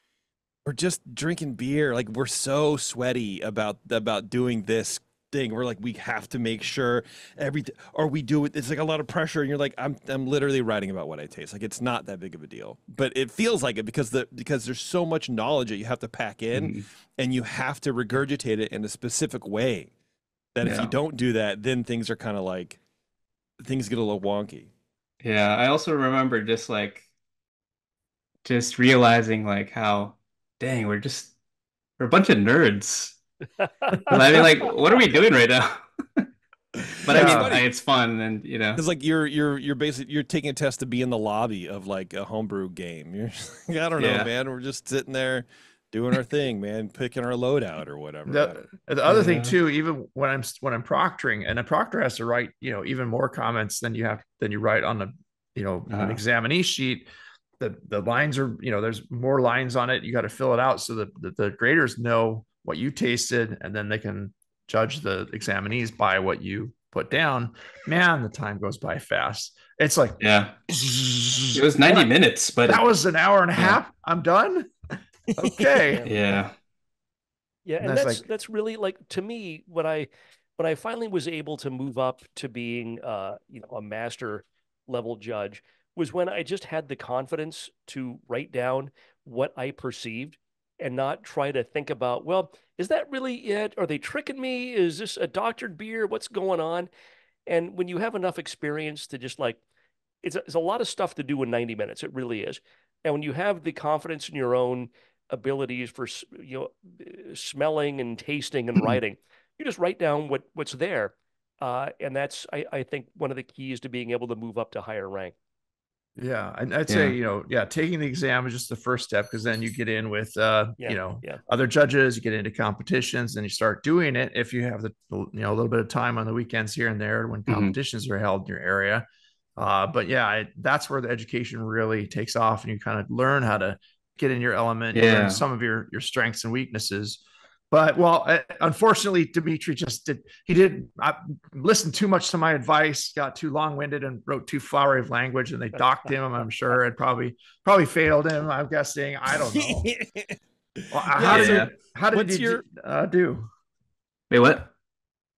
we're just drinking beer, like we're so sweaty about about doing this thing. We're like we have to make sure every or we do it. It's like a lot of pressure, and you're like I'm I'm literally writing about what I taste. Like it's not that big of a deal, but it feels like it because the because there's so much knowledge that you have to pack in Mhm. and you have to regurgitate it in a specific way that if you don't do that, then things are kind of like things get a little wonky. Yeah, I also remember just like just realizing like how dang, we're just we're a bunch of nerds. I mean, like, what are we doing right now? But I mean, funny. It's fun and you know, It's like you're you're you're basically you're taking a test to be in the lobby of like a homebrew game. You're like, I don't know, Yeah. man. We're just sitting there doing our thing, man, picking our loadout or whatever. The, the other thing too, even when I'm when I'm proctoring, and a proctor has to write, you know, even more comments than you have than you write on the, you know, an Uh-huh. examinee sheet. The the lines are, you know, there's more lines on it. You got to fill it out so that the, the graders know what you tasted, and then they can judge the examinees by what you put down. Man, the time goes by fast. It's like yeah, it was 90 minutes, but That was an hour and a Yeah. half. I'm done. Okay. yeah, Yeah, and That's that's like- that's really like to me when I when I finally was able to move up to being uh you know a master level judge was when I just had the confidence to write down what I perceived and not try to think about, well, is that really it? Are they tricking me? Is this a doctored beer? What's going on? And when you have enough experience to just like it's a, it's a lot of stuff to do in 90 minutes. It really is. And when you have the confidence in your own abilities for you know smelling and tasting and writing, you just write down what what's there, uh, and that's I, I think one of the keys to being able to move up to higher rank. Yeah, and I'd Yeah. say you know, yeah, taking the exam is just the first step because then you get in with uh, Yeah, you know, yeah. other judges, you get into competitions, and you start doing it. If you have the you know a little bit of time on the weekends here and there when Mhm. competitions are held in your area, uh, but yeah, it, that's where the education really takes off, and you kind of learn how to get in your element, Yeah. some of your your strengths and weaknesses. But well, uh, unfortunately, Dimitri just did. He did I listened too much to my advice, got too long winded, and wrote too flowery of language, and they docked him. I'm sure it probably probably failed him. I'm guessing. I don't know. Well, how did Yeah. you, how did What's you your- uh, do? wait, what?